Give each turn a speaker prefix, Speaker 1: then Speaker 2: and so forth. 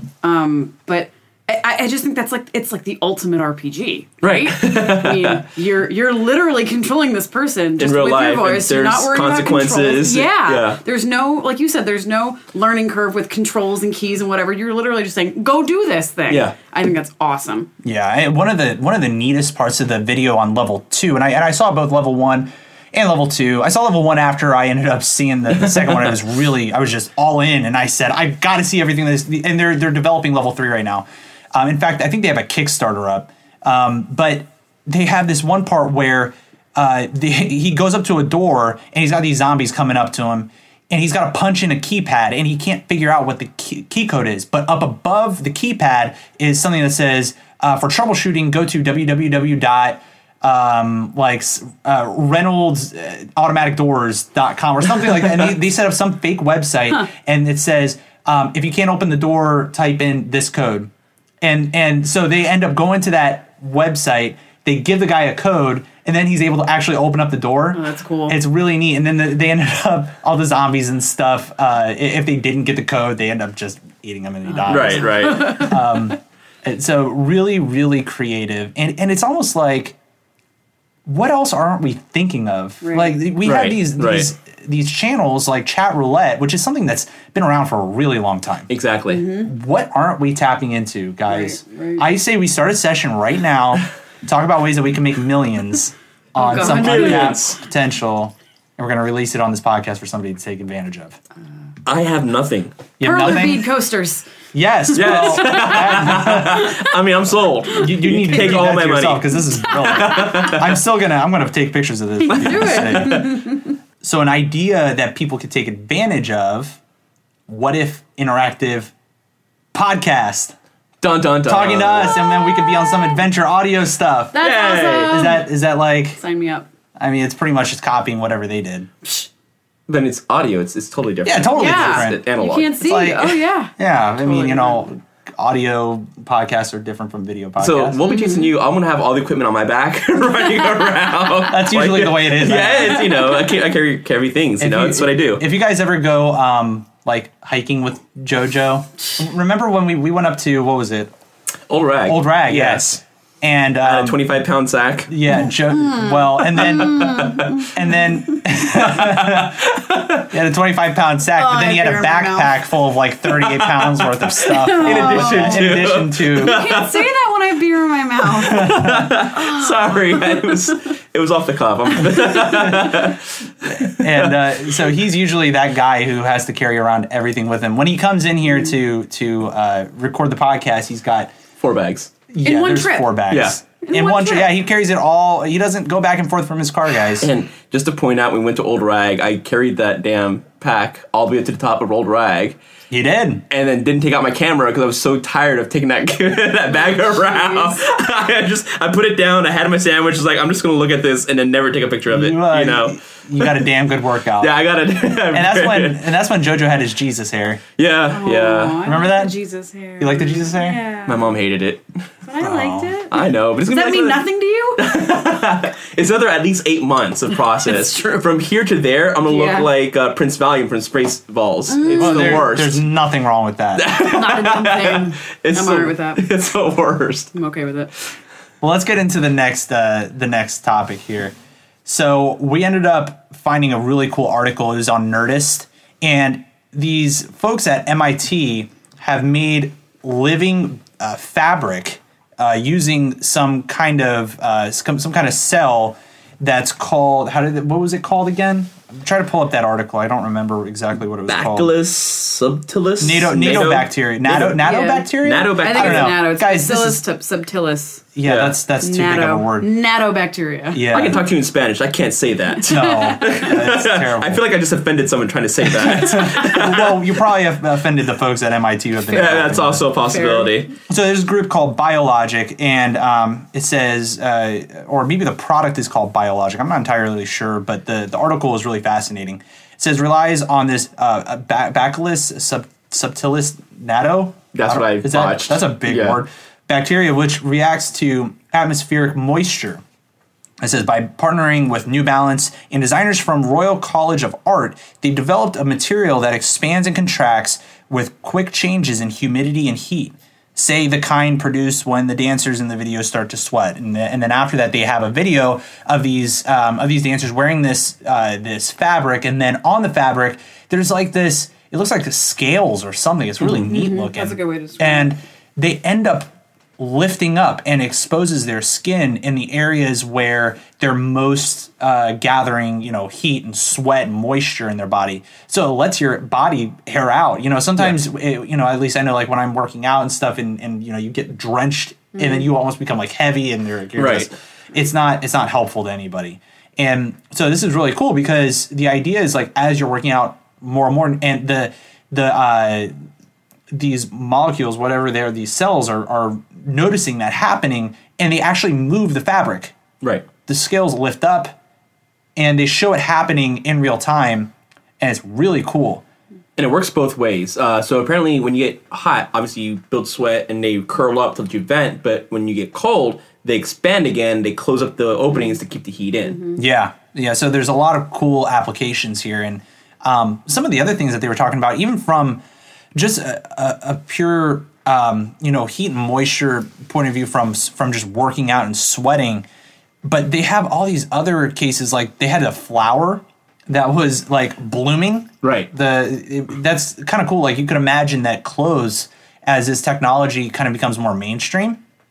Speaker 1: But I- I, I just think that's like it's like the ultimate RPG,
Speaker 2: Right.
Speaker 1: I mean, you're you're literally controlling this person just
Speaker 2: real
Speaker 1: with
Speaker 2: life,
Speaker 1: your
Speaker 2: and
Speaker 1: voice. You're
Speaker 2: there's
Speaker 1: not worried
Speaker 2: consequences.
Speaker 1: about controls. Yeah.
Speaker 2: Yeah.
Speaker 1: there's no like you said, there's no learning curve with controls and keys and whatever. You're literally just saying, "Go do this thing."
Speaker 2: Yeah.
Speaker 1: I think that's awesome.
Speaker 3: Yeah, and one of the one of the neatest parts of the video on level two, and I and I saw both level one and level two. I saw level one after I ended up seeing the, the second one. I was really I was just all in, and I said I've got to see everything. This and they're they're developing level three right now. Um, in fact, I think they have a Kickstarter up, um, but they have this one part where uh, the, he goes up to a door and he's got these zombies coming up to him and he's got to punch in a keypad and he can't figure out what the key, key code is but up above the keypad is something that says uh, for troubleshooting go to www dot um, like s- uh, reynolds uh, automatic doors.com or something like that and they, they set up some fake website and it says um, if you can't open the door type in this code and and so they end up going to that website they give the guy a code and then he's able to actually open up the door
Speaker 1: Oh, that's cool.
Speaker 3: it's really neat and then the, they ended up all the zombies and stuff uh, i- if they didn't get the code they end up just eating them and he
Speaker 1: Uh-huh.
Speaker 3: dies
Speaker 2: Right. Right.
Speaker 3: And so really really creative and and it's almost like what else aren't we thinking of
Speaker 1: Right.
Speaker 3: like we have
Speaker 2: Right,
Speaker 3: these
Speaker 2: right.
Speaker 3: these these channels like chat roulette which is something that's been around for a really long time
Speaker 2: exactly.
Speaker 3: what aren't we tapping into, guys?
Speaker 1: Right, right.
Speaker 3: I say we start a session right now, talk about ways that we can make millions on
Speaker 1: Oh, God.
Speaker 3: some
Speaker 2: Millions.
Speaker 3: untapped potential, and we're going to release it on this podcast for somebody to take advantage of.
Speaker 2: I have nothing.
Speaker 3: You have
Speaker 1: Pearl and
Speaker 3: nothing?
Speaker 1: bead coasters.
Speaker 3: Yes. Well,
Speaker 2: I mean, I'm sold.
Speaker 3: you, you need to
Speaker 2: Take
Speaker 3: take all
Speaker 2: all
Speaker 3: that
Speaker 2: my
Speaker 3: to
Speaker 2: money.
Speaker 3: yourself because this is brilliant. I'm still gonna. I'm gonna take pictures of this. for you to see. so an idea that people could take advantage of. What if interactive podcast
Speaker 2: Dun dun dun.
Speaker 3: talking to us, and then we could be on some adventure audio stuff?
Speaker 1: That's
Speaker 2: Yay.
Speaker 1: awesome.
Speaker 3: is that is that like
Speaker 1: Sign me up.
Speaker 3: I mean, it's pretty much just copying whatever they did.
Speaker 2: Then it's audio. It's it's totally different.
Speaker 3: Yeah, totally
Speaker 1: Yeah.
Speaker 3: different.
Speaker 2: It's analog.
Speaker 1: You can't see.
Speaker 3: like-
Speaker 1: oh yeah.
Speaker 3: Yeah, I mean,
Speaker 1: Totally
Speaker 3: you know, audio podcasts are different from video podcasts.
Speaker 2: So we'll be chasing you. I'm gonna have all the equipment on my back, running around.
Speaker 3: That's usually the way it is.
Speaker 2: Yeah, it's, you know, I carry, I carry carry things. You
Speaker 3: If
Speaker 2: know, that's what I do.
Speaker 3: If you guys ever go um, like hiking with JoJo, remember when we, we went up to what was it?
Speaker 2: old rag.
Speaker 3: Old Rag. yeah.
Speaker 2: Yes.
Speaker 3: And um,
Speaker 2: A 25 pound sack.
Speaker 3: Yeah, Joe. Well, and then and then he had a 25 pound sack,
Speaker 1: Oh,
Speaker 3: but then he
Speaker 1: I
Speaker 3: had a
Speaker 1: hear him now.
Speaker 3: backpack full of like 38 pounds worth of stuff. In
Speaker 2: addition
Speaker 3: in
Speaker 2: to-
Speaker 3: addition to,
Speaker 1: I can't say that when I have beer in my mouth.
Speaker 2: Sorry, it was it was off the cuff. I'm-
Speaker 3: and uh, so he's usually that guy who has to carry around everything with him. When he comes in here to to uh, record the podcast, he's got
Speaker 2: Four bags.
Speaker 3: yeah,
Speaker 1: one
Speaker 3: there's
Speaker 1: trip.
Speaker 3: four bags.
Speaker 2: Yeah.
Speaker 3: In, one, trip, yeah, he carries it all. He doesn't go back and forth from his car, guys.
Speaker 2: And just to point out, we went to Old Rag. I carried that damn pack all the way up to the top of Old Rag,
Speaker 3: He did.
Speaker 2: and then didn't take out my camera because I was so tired of taking that that bag
Speaker 3: Oh,
Speaker 2: around. I just I put it down. I had my sandwich. Was like, I'm just gonna look at this and then never take a picture of it. You,
Speaker 3: uh,
Speaker 2: know.
Speaker 3: you got a damn good workout.
Speaker 2: Yeah, I got it. and
Speaker 3: And that's when and that's when JoJo had his Jesus hair.
Speaker 2: Yeah,
Speaker 1: Oh, I
Speaker 2: yeah.
Speaker 3: Remember
Speaker 1: like
Speaker 3: that?
Speaker 1: the Jesus hair.
Speaker 3: You like the Jesus hair?
Speaker 1: Yeah.
Speaker 2: My mom hated it.
Speaker 1: But I liked it.
Speaker 2: I know, but it's
Speaker 1: Does
Speaker 2: gonna
Speaker 1: that
Speaker 2: be
Speaker 1: mean
Speaker 2: like-
Speaker 1: nothing to you?
Speaker 2: It's another at least eight months of process. From here to there, I'm gonna
Speaker 1: Yeah. Mm.
Speaker 2: look like uh, Prince Valiant from Space Balls. It's the
Speaker 3: There- There's
Speaker 2: worst.
Speaker 3: nothing wrong with that.
Speaker 1: Not a dumb thing.
Speaker 2: It's
Speaker 1: I'm
Speaker 2: the-
Speaker 1: alright with that.
Speaker 2: It's the worst.
Speaker 1: I'm okay with it.
Speaker 3: well, let's get into the next uh, the next topic here. So we ended up finding a really cool article. It was on Nerdist, and these folks at MIT have made living uh, fabric uh, using some kind of uh, some, some kind of cell that's called how did it, what was it called again? I'm trying to pull up that article. I don't remember exactly what it was called.
Speaker 2: Bacillus subtilis.
Speaker 3: Nato, nato, bacteria, nato,
Speaker 1: Yeah.
Speaker 3: natobacteria,
Speaker 2: Natobacteria.
Speaker 1: I
Speaker 2: I
Speaker 1: think it's
Speaker 3: don't know.
Speaker 1: natto. It's
Speaker 3: Guys, this
Speaker 1: bacillus
Speaker 3: is-
Speaker 1: sub- subtilis.
Speaker 3: Yeah, that's that's too big of a word.
Speaker 1: Natobacteria.
Speaker 3: Yeah,
Speaker 2: I can talk to you in Spanish. I can't say that.
Speaker 3: No, that's terrible.
Speaker 2: I feel like I just offended someone trying to say that.
Speaker 3: well, you probably have offended the folks at MIT who have been.
Speaker 2: Yeah, that's also a possibility.
Speaker 3: So there's a group called Biologic, and um, it says, uh, or maybe the product is called Biologic. I'm not entirely sure, but the, the article is really fascinating. It says relies on this uh, ba- bacillus sub- subtilis natto.
Speaker 2: That's what I
Speaker 3: is that-
Speaker 2: botched.
Speaker 3: That's a big
Speaker 2: Yeah.
Speaker 3: word. Bacteria, which reacts to atmospheric moisture. It says by partnering with New Balance and designers from Royal College of Art, they developed a material that expands and contracts with quick changes in humidity and heat. Say the kind produced when the dancers in the video start to sweat, and, the, and then after that they have a video of these um, of these dancers wearing this uh, this fabric, and then on the fabric there's like this. It looks like the scales or something. It's really neat looking.
Speaker 1: Mm-hmm. That's a good way to describe it.
Speaker 3: And they end up lifting up and exposes their skin in the areas where they're most uh, gathering, you know, heat and sweat and moisture in their body. So it lets your body hair out. You know, sometimes, it, you know, at least I know like when I'm working out and stuff and, and you know, you get drenched and then you almost become like heavy and you're, you're
Speaker 2: Right.
Speaker 3: just, it's not, it's not helpful to anybody. And so this is really cool because the idea is like, as you're working out more and more and the, the, uh, these molecules, whatever they are, these cells are, are noticing that happening and they actually move the fabric.
Speaker 2: Right.
Speaker 3: The scales lift up and they show it happening in real time. And it's really cool.
Speaker 2: And it works both ways. Uh, so apparently, when you get hot, obviously you build sweat and they curl up so that you vent. But when you get cold, they expand again. They close up the openings to keep the heat in.
Speaker 1: Mm-hmm.
Speaker 3: Yeah. Yeah. So there's a lot of cool applications here. And um, some of the other things that they were talking about, even from just a, a, a pure, um, you know, heat and moisture point of view from, s- from just working out and sweating. But they have all these other cases, like they had a flower that was like blooming.
Speaker 2: Right.
Speaker 3: The it, that's kind of cool. Like you could imagine that clothes, as this technology kind of becomes more mainstream,